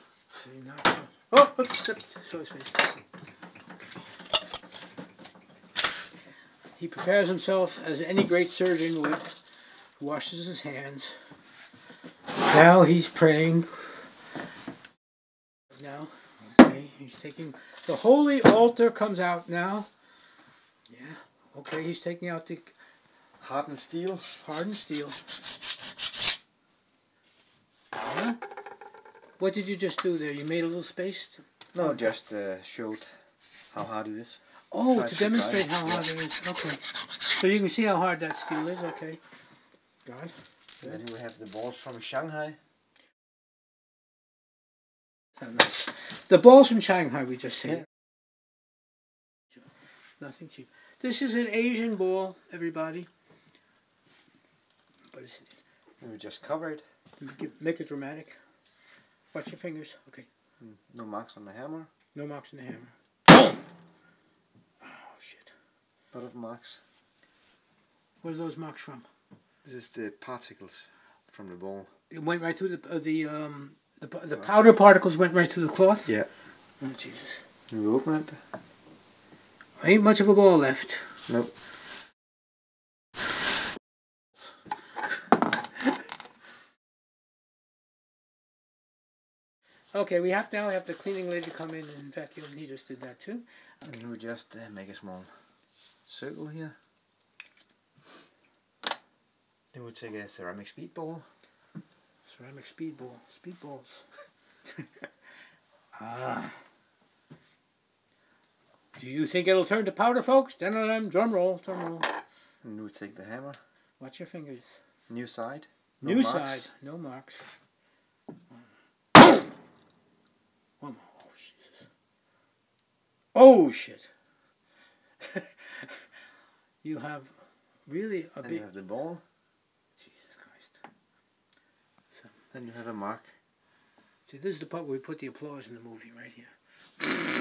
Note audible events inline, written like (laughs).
See, not so- Oh, oh, step, show his face. He prepares himself as any great surgeon would. Washes his hands. Now he's praying. Now, okay, he's taking the holy altar comes out now. Yeah, okay, he's taking out the Hardened steel. hardened steel. Yeah. What did you just do there? You made a little space? to- No, just uh, showed how hard it is. Oh, to demonstrate how hard it is. Okay. So you can see how hard that steel is. Okay. God. And then we have the balls from Shanghai. Nice. The balls from Shanghai, we just said. Nothing cheap. This is an Asian ball, everybody. But it's, we just cover it. give- make it dramatic. Watch your fingers. Okay. Mm, No marks on the hammer. No marks on the hammer. Oh shit. A Lot of marks. Where are those marks from? This is the particles from the ball. It went right through the uh, the um the, the powder particles went right through the cloth. Yeah. Oh Jesus. We open it. Ain't much of a ball left. Nope. Okay, we have now have the cleaning lady come in and vacuum. He just did that too. And we just uh, make a small circle here. Then we take a ceramic speedball. Ceramic speedball. Speedballs. (laughs) ah. Do you think it'll turn to powder, folks? Drum roll, drum roll. And we take the hammer. Watch your fingers. New side. No New marks. side, no marks. One more. Oh, Jesus. Oh, shit. (laughs) you have really a you big. have the ball. Jesus Christ. Then you have a mark. See, this is the part where we put the applause in the movie right here.